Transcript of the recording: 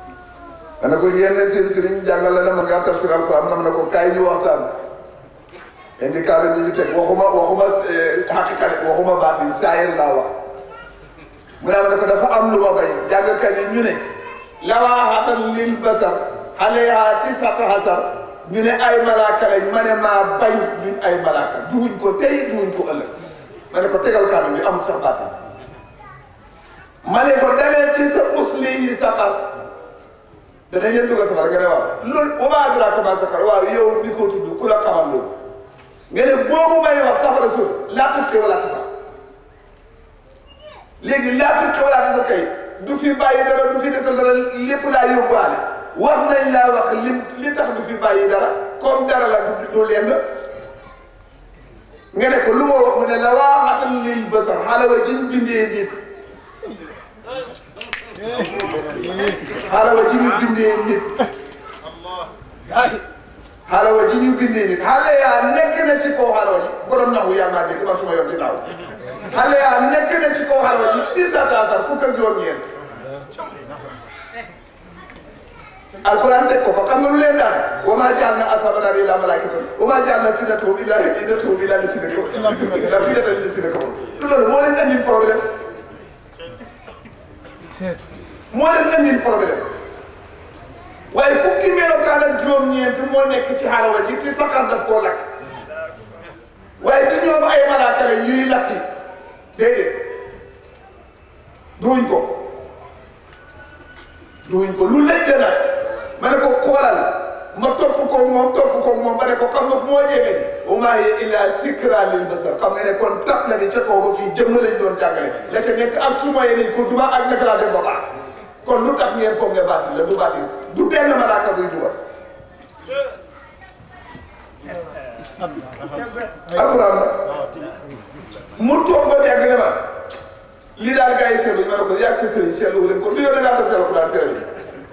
ma ne ko yéen seen sëriñ jàngal la dama ngaa tafsir alquran man na ko kaay ñu waxtaan indi kaala bi ñu teg waxuma waxuma xaqiqa de waxuma baat yi saayir laa wax mu ne ma ne ko dafa am lu ma bay jàngkat yi ñu ne lawaaxatan lil basar xaleya tisata hasar ñu ne ay malaaka lañ ma ne maa bañ ñun ay malaaka duuñ ko tey duuñ ko ëllëg ma ne ko tegal kaala bi amul sax baat yi ma ne ko demee ci sa usli yi saqar danañ leen dugal safara nga ne waaw loolu bu ma adra ko ma saqar waaw yow ni ko tudd ku la xamal loolu nga ne boobu may wax safara suuf laa tëj wala tasa léegi laa tëj wala tasa kay du fi bàyyi dara du fi desal dara lépp laa yóbbaale war nañ laa wax li li tax du fi bàyyi dara comme dara la du du lenn nga ne ko lu ma wax mu ne la waaxatan lil basar xale wa jën bindee nit xale wa ji ñu bindee nit xale wa ji ñu bindee nit xale yaa nekk na ci kaw xale wa ji borom naxu yaa maa dégg man suma yoon ci daaw xale yaa nekk na ci kaw xale wa ji ci sa taasar fukk ak juróom-ñeent alxuraan teg ko fa xam nga lu leen daal wa maa ja'alnaa ashaabal naari illaa malaa'ikatan wa maa ja'alnaa fitnatahum illaa fitnatahum illaa llaziina kafaruu illaa fitnatan llaziina kafaruu du loolu moo leen andil problème moo leen andil problème waaye fukki melokaan ak juróom-ñeent moo nekk ci xalawa ji ci saxar daf koo lakk waaye du ñoom ay malaaka la yuy lakki déedéet duñ ko duñ ko lu lëj la ma ne ko xoolal ma topp ko moom topp ko moom ma ne ko xam nga fu moo jege wa maa hiya illaa zikraa lil basar xam nga ne kon tap na di ca kaw ba fii jëmm lañ doon jàngale la ca nekk ak su ma yeneen ko duma ak naka laa dem ba baax kon lu tax ngeen foog ne baatin la du baatin du benn malaaka buy dugal alxuraan mu toog ba yàgg ne ma lii daal gars yi seetlu ñu ne ko yàgg sa sëriñ seetlu wu leen ko du yow da ngaa def sa alxuraan tere bi